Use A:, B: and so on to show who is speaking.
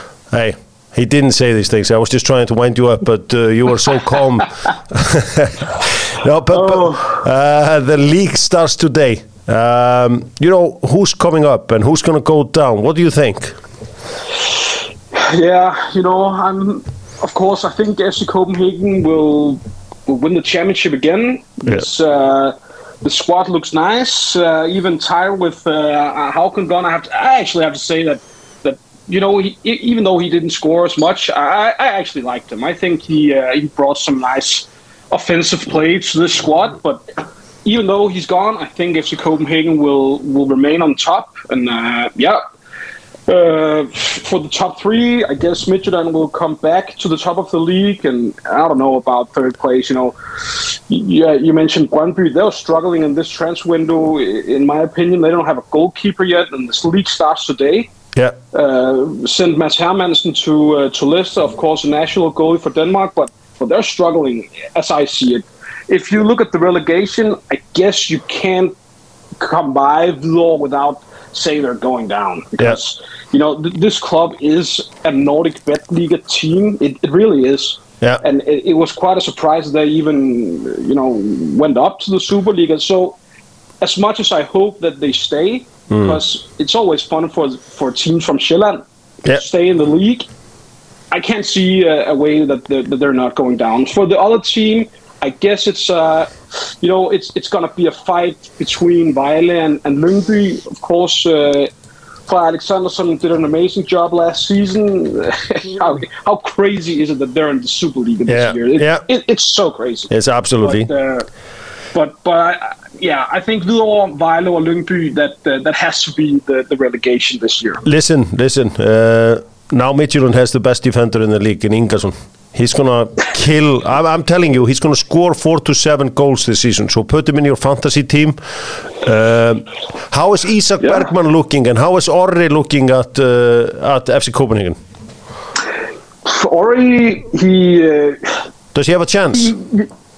A: Hey, he didn't say these things. I was just trying to wind you up, but uh, you were so calm. no, but,
B: Oh.
A: but uh, the league starts today. Um, you know who's coming up and who's going to go down. What do you think?
B: Yeah, you know, I'm of course I think FC Copenhagen will will win the championship again.
A: Yeah.
B: Uh, the squad looks nice. Uh, even tired with uh, Hauken gone, I have to, I actually have to say that you know he, even though he didn't score as much, I, I actually liked him. I think he uh, he brought some nice offensive play to this squad, but. Even though he's gone, I think FC Copenhagen will will remain on top, and uh, yeah, uh, for the top three, I guess Midtjylland will come back to the top of the league, and I don't know about third place. You know, yeah, you mentioned Brøndby; they're struggling in this transfer window. In my opinion, they don't have a goalkeeper yet, and this league starts today.
A: Yeah,
B: Uh, send Mads Hermansen to uh, to Leicester, of course, a national goalie for Denmark, but but they're struggling as I see it. If you look at the relegation, I guess you can't come by Vlor without say they're going down because you know th- this club is a Nordic Betliga team. It, it really is.
A: Yeah.
B: and it, it was quite a surprise they even you know went up to the Super Superliga. So as much as I hope that they stay, because it's always fun for for teams from Sjælland to stay in the league. I can't see a, a way that they're, that they're not going down. For the other team, I guess it's uh, you know it's it's gonna be a fight between Vejle and, and Lyngby. Of course, uh, Clyde Alexanderson did an amazing job last season. how, how crazy is it that they're in the Super League this
A: Yeah,
B: year? It-
A: yeah.
B: it- it's so crazy.
A: It's absolutely.
B: But, uh, but but I- yeah, I think Hvidovre, Vejle, or Lyngby that uh, that has to be the, the relegation this year.
A: Listen, listen. Uh, now Midtjylland has the best defender in the league in Ingason. He's gonna kill. I'm, I'm telling you, he's gonna score four to seven goals this season. So put him in your fantasy team. Um, how is Isak
B: Yeah.
A: Bergman looking, and how is Orri looking at uh, at FC Copenhagen?
B: Ori, he. Uh,
A: Does he have a chance?